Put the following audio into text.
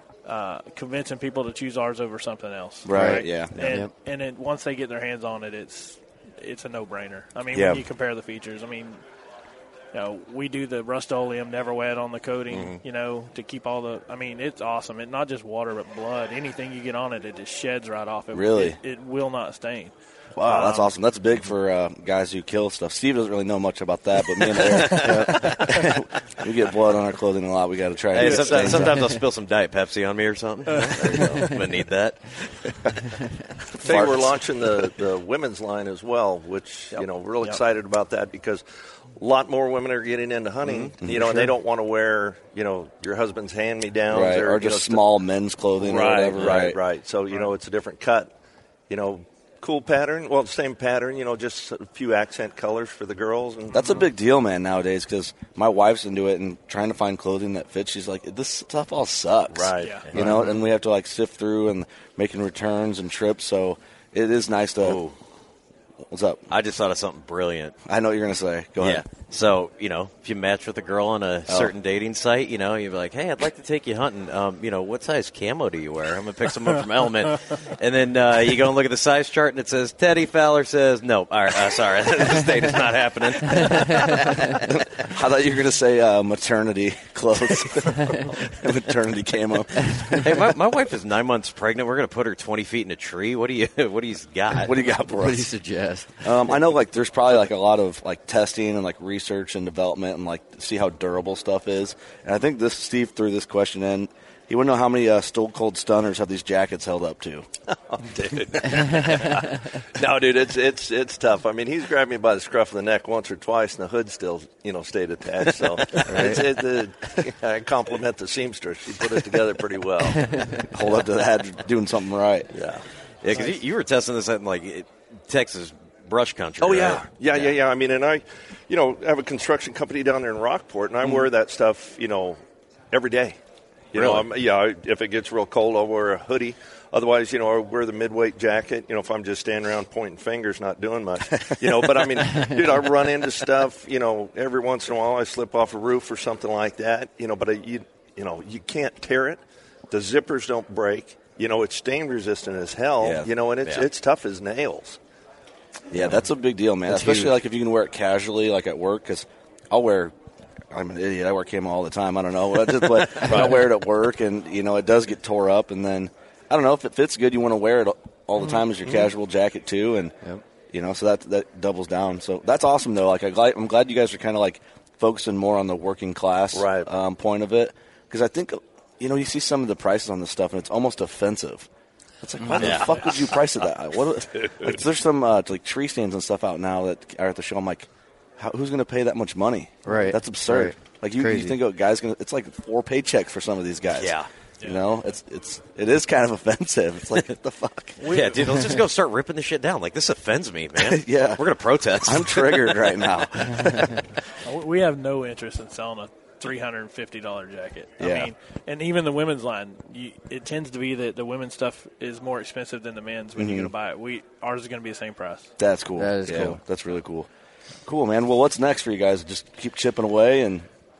uh, convincing people to choose ours over something else. Right, yeah. And Yep. and it, once they get their hands on it, it's it's a no brainer. I mean, Yeah. when you compare the features, I mean, you know, we do the Rust-Oleum Never Wet on the coating, Mm-hmm. Mhm. you know, to keep all the. I mean, it's awesome. It not just water, but blood. Anything you get on it, it just sheds right off. It, Really? it, it will not stain. Wow, Oh, that's Um, awesome. That's big for uh, guys who kill stuff. Steve doesn't really know much about that, but me and Eric, yeah. we get blood on our clothing a lot. We got to try. and Hey, get sometimes, stains out. sometimes I'll spill some Diet Pepsi on me or something. There you go. I'm gonna need that. Today we're launching the, the women's line as well, which you know we're real Yep. excited about that because a lot more women are getting into hunting. Mhm. You know, and they Sure. don't want to wear you know your husband's hand me downs right, or, you or know, just stuff- small men's clothing right, or whatever. Right, right, So you know it's a different cut. You know, cool pattern. Well, same pattern. You know, just a few accent colors for the girls. And That's a big deal, man, nowadays. Because my wife's into it and trying to find clothing that fits. She's like, this stuff all sucks, Right. Yeah. You know, and we have to like sift through and making returns and trips. So it is nice to. What's up? Oh, I just thought of something brilliant. I know what you're gonna say. Go ahead. Yeah. So you know, if you match with a girl on a Oh. certain dating site, you know, you're like, "Hey, I'd like to take you hunting. Um, you know, what size camo do you wear? I'm gonna pick some up from Element." And then uh, you go and look at the size chart, and it says Teddy Fowler says, "No, all right, uh, sorry, this date is not happening." I thought you were going to say uh, maternity clothes, maternity camo. hey, my, my wife is nine months pregnant. We're gonna put her 20 feet in a tree. What do you What do you got? What do you got for us? What do you suggest? Um, I know, like, there's probably like a lot of like testing and like research and development and like see how durable stuff is. And I think this Steve threw this question in. He wouldn't know how many uh, stone cold stunners have these jackets held up to. dude. no, dude, it's it's it's tough. I mean, he's grabbed me by the scruff of the neck once or twice, and the hood still, you know, stayed attached. So it's, it's, uh, I compliment the seamstress; she put it together pretty well. Hold up to the head, doing something right. Yeah. Yeah, because you, you were testing this out in like it- Texas brush country. Oh yeah. right? yeah, yeah, yeah, I mean, and I, you know, have a construction company down there in Rockport, and I wear that stuff, you know, every day. You Really? know, I'm, yeah. I- If it gets real cold, I'll wear a hoodie. Otherwise, you know, I wear the midweight jacket. You know, if I'm just standing around pointing fingers, not doing much. You know, but I mean, dude, I run into stuff. You know, every once in a while, I slip off a roof or something like that. You know, but I, you, you know, you can't tear it. The zippers don't break. You know, it's stain resistant as hell. Yeah. You know, and it's Yeah. it's tough as nails. Yeah, that's a big deal, man. That's Especially huge. like if you can wear it casually, like at work. Because I'll wear, I'm an idiot. I wear camo all the time. I don't know, I just, but I wear it at work, and you know it does get tore up. And then I don't know if it fits good. You want to wear it all the time as your Mm-hmm. Mhm. casual jacket too, and you know so that that doubles down. So that's awesome though. Like I gli- I'm glad you guys are kind of like focusing more on the working class Right. um, point of it because I think you know you see some of the prices on this stuff, and it's almost offensive. It's like, why Yeah. the fuck would you price it that? high? What, like, there's some uh, like tree stands and stuff out now that are at the show. I'm like, how, who's going to pay that much money? Right. That's absurd. Right. Like you, you Crazy. think a guy's going to? It's like four paychecks for some of these guys. Yeah. You know, it's it's it is kind of offensive. It's like what the fuck. yeah, dude, let's just go start ripping the shit down. Like this offends me, man. Yeah. we're gonna protest. I'm triggered right now. Uh, we- We have no interest in selling a three hundred and fifty dollar jacket. Yeah. I mean, and even the women's line, you, it tends to be that the women's stuff is more expensive than the men's when Mhm. you go to buy it. We ours is going to be the same price. That's cool. That is cool. That's really cool. Cool, man. Well, what's next for you guys? Just keep chipping away and